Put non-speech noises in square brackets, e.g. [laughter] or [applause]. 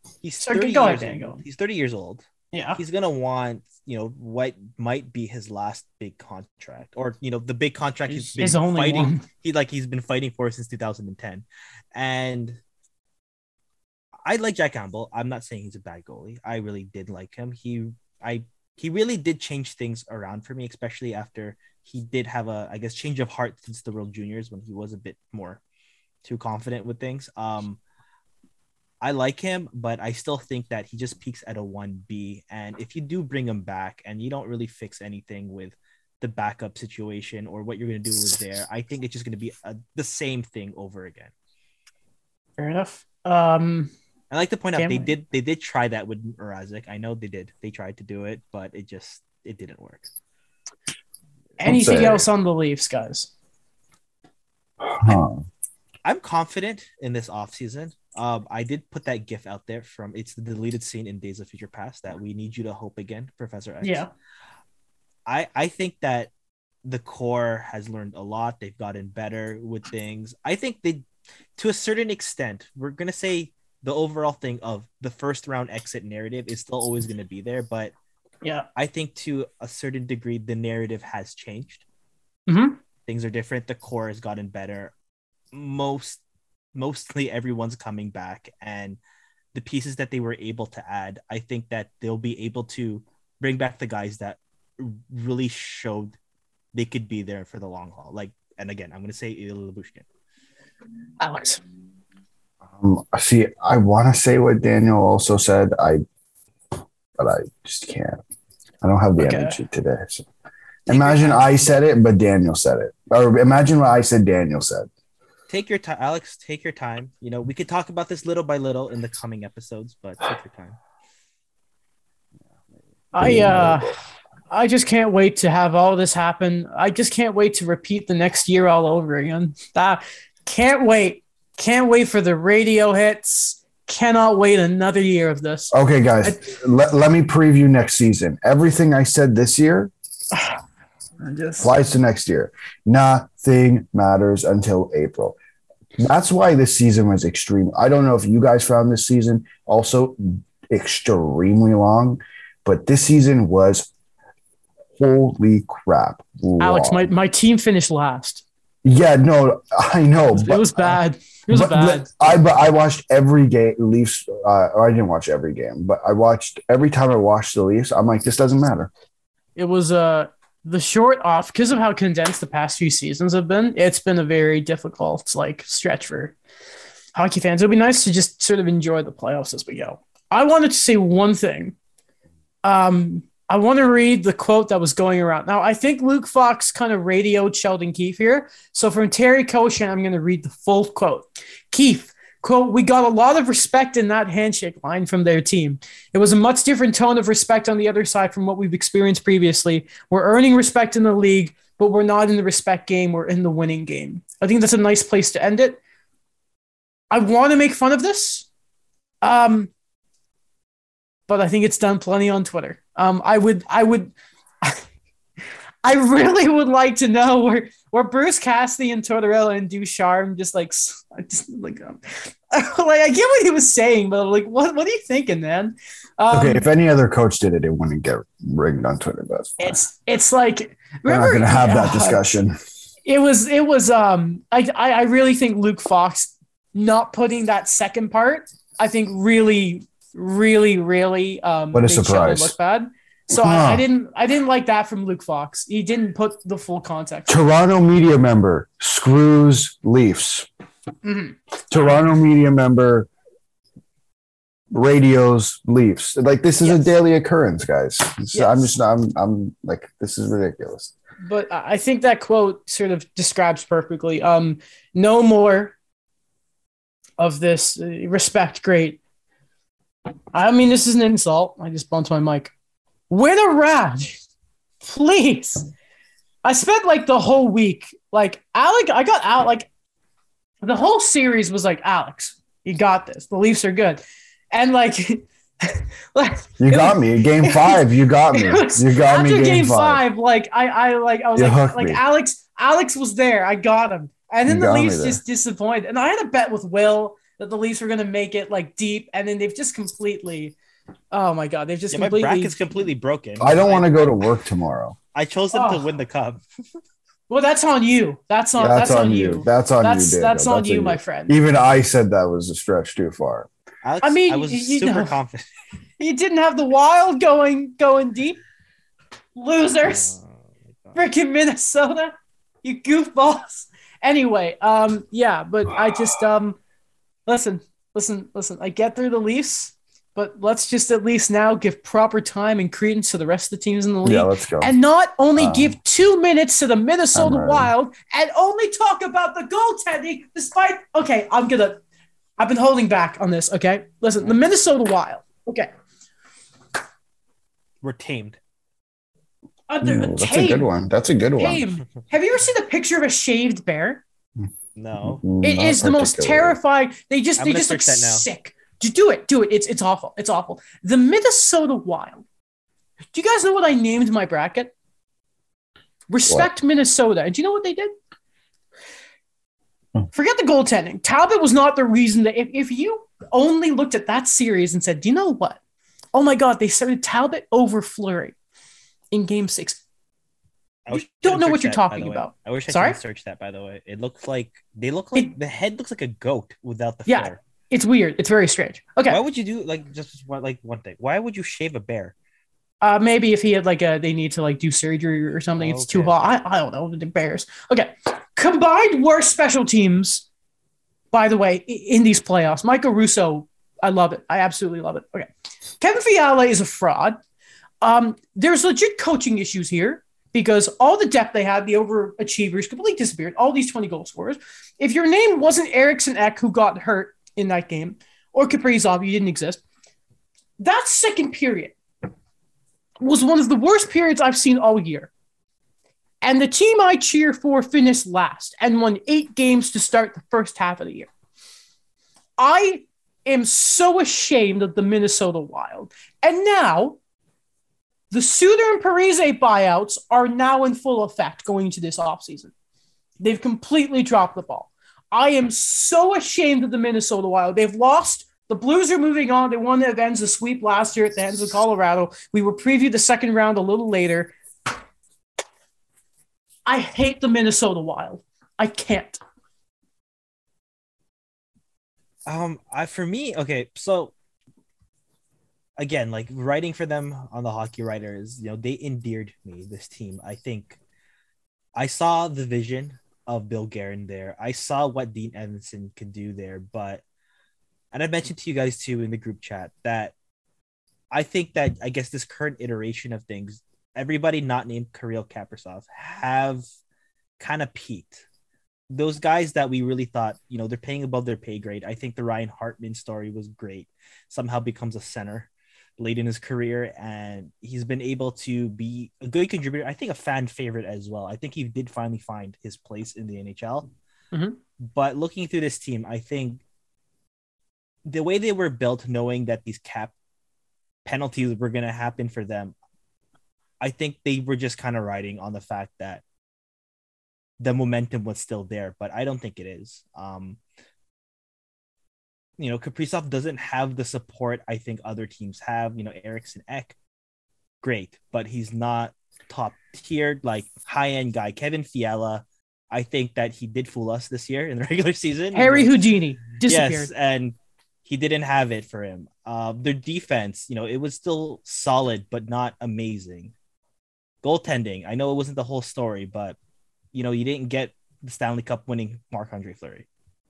he's Sorry, 30 go years Dan, old. He's 30 years old. Yeah, He's gonna want you know what might be his last big contract or you know the big contract he's been his only fighting one. he like he's been fighting for since 2010 and i like jack campbell i'm not saying he's a bad goalie i really did like him he i he really did change things around for me especially after he did have a i guess change of heart since the world juniors when he was a bit more too confident with things um I like him, but I still think that he just peaks at a 1B. And if you do bring him back and you don't really fix anything with the backup situation or what you're going to do with there, I think it's just going to be a, the same thing over again. Fair enough. Um, I like to point out Can't they wait. did they did try that with Mrazek. I know they did. They tried to do it, but it just it didn't work. anything say- else on the Leafs, guys? Huh. I'm confident in this offseason. Um, I did put that gif out there from it's the deleted scene in Days of Future Past that we need you to hope again, Professor X. Yeah. I I think that the core has learned a lot. They've gotten better with things. I think they, to a certain extent, we're gonna say the overall thing of the first round exit narrative is still always gonna be there, but Yeah. I think to a certain degree the narrative has changed. Mhm. Things are different. The core has gotten better. Most mostly everyone's coming back and the pieces that they were able to add, I think that they'll be able to bring back the guys that really showed they could be there for the long haul. Like, and again, I'm going to say Ilya Lyubushkin. Alex. Um, see, I want to say what Daniel also said. I, but I just can't. I don't have the Okay. energy today. So. Imagine I said it, but Daniel said it, or imagine what I said. Daniel said. Take your time, Alex. Take your time. You know, we could talk about this little by little in the coming episodes, but take your time. I uh I just can't wait to have all this happen. I just can't wait to repeat the next year all over again. That can't wait. Can't wait for the radio hits. Cannot wait another year of this. Okay, guys, let, let me preview next season. Everything I said this year [sighs] I just applies to next year. Nothing matters until April. That's why this season was extreme. I don't know if you guys found this season also extremely long, but this season was holy crap. Alex, my, my team finished last. yeah, no, I know. It but- was bad. It was but- bad. but I but I watched every game Leafs. Uh, or I didn't watch every game, but I watched every time I watched the Leafs. I'm like, this doesn't matter. It was uh the short off because of how condensed the past few seasons have been. It's been a very difficult like stretch for hockey fans. It'd be nice to just sort of enjoy the playoffs as we go. I wanted to say one thing. Um, I want to read the quote that was going around. Now, I think Luke Fox kind of radioed Sheldon Keefe here. So from Terry Koshan, I'm going to read the full quote. Keefe, quote, we got a lot of respect in that handshake line from their team. It was a much different tone of respect on the other side from what we've experienced previously. We're earning respect in the league, but we're not in the respect game. We're in the winning game. I think that's a nice place to end it. I want to make fun of this. Um, but I think it's done plenty on Twitter. Um, I would, I would, [laughs] I really would like to know where where Bruce Cassidy and Tortorella and Ducharme just like, [laughs] just like, um, [laughs] like I get what he was saying, but like, what what are you thinking, man? Um, Okay, if any other coach did it, it wouldn't get rigged on Twitter. But that's fine. it's it's like we're not going to have that discussion. It was it was um I I I really think Luke Fox not putting that second part I think really really really um What a surprise. look bad. So I, Huh. I didn't I didn't like that from Luke Fox. He didn't put the full context. Toronto media member screws Leafs. Mhm. Toronto media member radios Leafs. Like this is a daily occurrence, guys. It's- I'm just I'm I'm like this is ridiculous. But I I think that quote sort of describes perfectly. Um, no more of this uh, respect. Great. I mean, this is an insult. I just bumped my mic. Win a round, [laughs] please. I spent like the whole week, like Alec. I got out like the whole series was like Alex, you got this. The Leafs are good, and like [laughs] like, You got me. Game [laughs] five, you got me. was- You got me after game, game five. five. like I, I like I was You like, like me. Alex, Alex was there. I got him, and then You the Leafs just disappointed. And I had a bet with Will that the Leafs were going to make it like deep, and then they've just completely. Oh my god, they've just Yeah, my completely. bracket's completely broken. I don't want to go to work tomorrow. I chose them Oh. to win the cup. Well, that's on you. That's on. that's, that's, on you. That's on That's you, that's Daniel. on you, on my friend. Even I said that was a stretch too far. Alex, I mean, I was you super know. confident. [laughs] You didn't have the Wild going going deep. Losers. Oh, freaking Minnesota, you goofballs. Anyway, um, yeah, but I just um, listen, listen, listen. I get through the Leafs, but let's just at least now give proper time and credence to the rest of the teams in the league, Yeah, let's go. and not only Um, give two minutes to the Minnesota Wild and only talk about the goaltending. Despite okay, I'm gonna. I've been holding back on this. Okay, listen, the Minnesota Wild. Okay, We're tamed. uh, Ooh, that's a good one. That's a good one. tame. Have you ever seen a picture of a shaved bear? No. It Not is the most terrifying. They just I'm they just look search that now. sick. Just do it, do it. It's it's awful. It's awful. The Minnesota Wild. Do you guys know what I named my bracket? Respect Minnesota. And do you know what they did? Hmm. Forget the goaltending. Talbot was not the reason that if, if you only looked at that series and said, do you know what? Oh my God, they started Talbot over Fleury in game six. I don't know what you're that, talking about. I wish I Sorry? could search that. By the way, it looks like they look like the head looks like a goat without the Yeah. fur. It's weird. It's very strange. Okay. Why would you do like just like one thing? Why would you shave a bear? Uh, maybe if he had like a, they need to like do surgery or something. It's too hot. I, I don't know. The Bears. Okay. Combined worst special teams, by the way, in these playoffs. Michael Russo, I love it. I absolutely love it. Okay. Kevin Fiala is a fraud. Um, there's legit coaching issues here because all the depth they had, the overachievers, completely disappeared. All these 20 goal scorers. If your name wasn't Eriksson Ek, who got hurt in that game, or Kaprizov, you didn't exist. That second period was one of the worst periods I've seen all year. And the team I cheer for finished last and won eight games to start the first half of the year. I am so ashamed of the Minnesota Wild. And now the Suter and Parise buyouts are now in full effect going into this offseason. They've completely dropped the ball. I am so ashamed of the Minnesota Wild. They've lost. The Blues are moving on. They won the Avens a sweep last year at the hands of Colorado. We will preview the second round a little later. I hate the Minnesota Wild. I can't. Um, I for me, okay, so again, like writing for them on the hockey writers, you know, they endeared me this team. I think I saw the vision of Bill Guerin there. I saw what Dean Evason could do there, but and I mentioned to you guys too in the group chat that I think that I guess this current iteration of things, everybody not named Kirill Kaprizov have kind of peaked those guys that we really thought, you know, they're paying above their pay grade. I think the Ryan Hartman story was great. Somehow becomes a center late in his career, and he's been able to be a good contributor. I think a fan favorite as well. I think he did finally find his place in the NHL. Mhm. But looking through this team, I think the way they were built, knowing that these cap penalties were going to happen for them, I think they were just kind of riding on the fact that the momentum was still there, but I don't think it is. Um, you know, Kaprizov doesn't have the support I think other teams have. You know, Eriksson Ek, great, but he's not top tiered, like high end guy. Kevin Fiala, I think that he did fool us this year in the [laughs] regular season. Harry You know, Houdini disappeared. Yes, and he didn't have it for him. Uh, their defense, you know, it was still solid, but not amazing. Goaltending, I know it wasn't the whole story, but you know, you didn't get the Stanley Cup winning Marc Andre Fleury.